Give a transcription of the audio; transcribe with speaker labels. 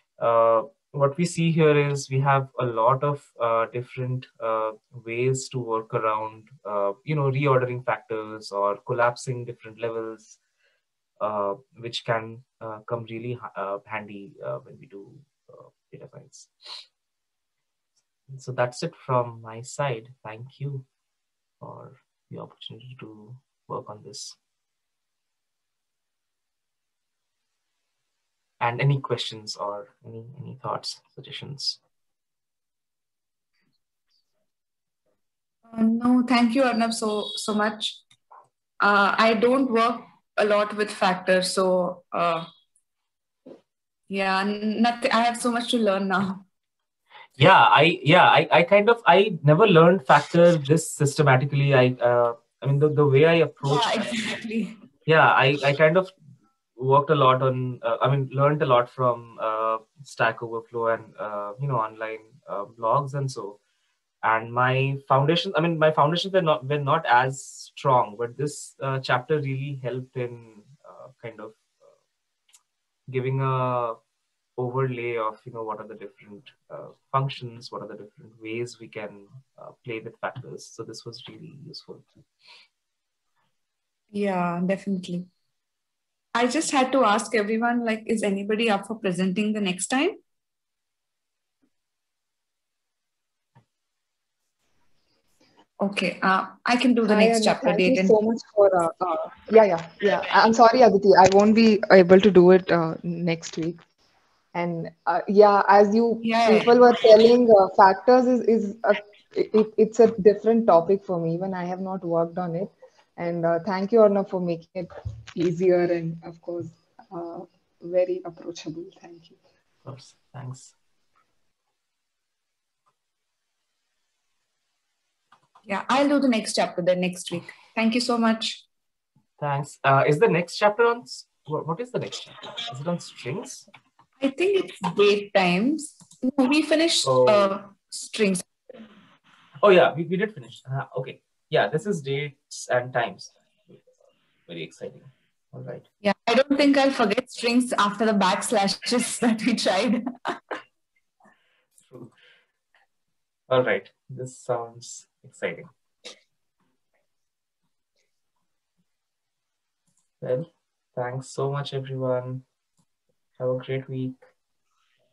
Speaker 1: uh, what we see here is we have a lot of uh, different ways to work around, you know, reordering factors or collapsing different levels uh, which can uh, come really uh, handy uh, when we do uh, data science. So that's it from my side. Thank you for the opportunity to work on this. And any questions or any any thoughts, suggestions?
Speaker 2: Uh, no, thank you, Arnab, so so much. Uh, I don't work a lot with factors, so uh, yeah, nothing. I have so much to learn now.
Speaker 1: Yeah, I yeah I, I kind of I never learned factor this systematically. I uh, I mean the, the way I approach.
Speaker 2: Yeah, exactly.
Speaker 1: Yeah, I I kind of worked a lot on. Uh, I mean, learned a lot from uh, Stack Overflow and uh, you know online uh, blogs and so. And my foundation i mean my foundations were not were not as strong but this uh, chapter really helped in uh, kind of giving a overlay of you know what are the different functions what are the different ways we can play with factors. So this was really useful.
Speaker 2: Yeah definitely i just had to ask everyone like is anybody up for presenting the next time Okay, uh, I can do the next chapter
Speaker 3: thank
Speaker 2: date.
Speaker 3: Thank you so much for, uh, uh, yeah, yeah, yeah. I'm sorry, Aditi, I won't be able to do it uh, next week. And uh, yeah, as you yeah, people were telling, uh, factors is, is a, it, it's a different topic for me. Even I have not worked on it. And uh, thank you, Arna, for making it easier and, of course, very approachable. Thank you.
Speaker 1: Of course. Thanks.
Speaker 2: Yeah, I'll do the next chapter then next week. Thank you so much.
Speaker 1: Thanks. Uh, is the next chapter on what is the next chapter? Is it on strings?
Speaker 2: I think it's date times. No, we finished oh. uh, strings.
Speaker 1: Oh yeah, we, we did finish. Uh, okay. Yeah, this is dates and times. Very exciting. All right.
Speaker 2: Yeah, I don't think I'll forget strings after the backslashes that we tried.
Speaker 1: True. All right. This sounds exciting. Well, thanks so much, everyone. Have a great week.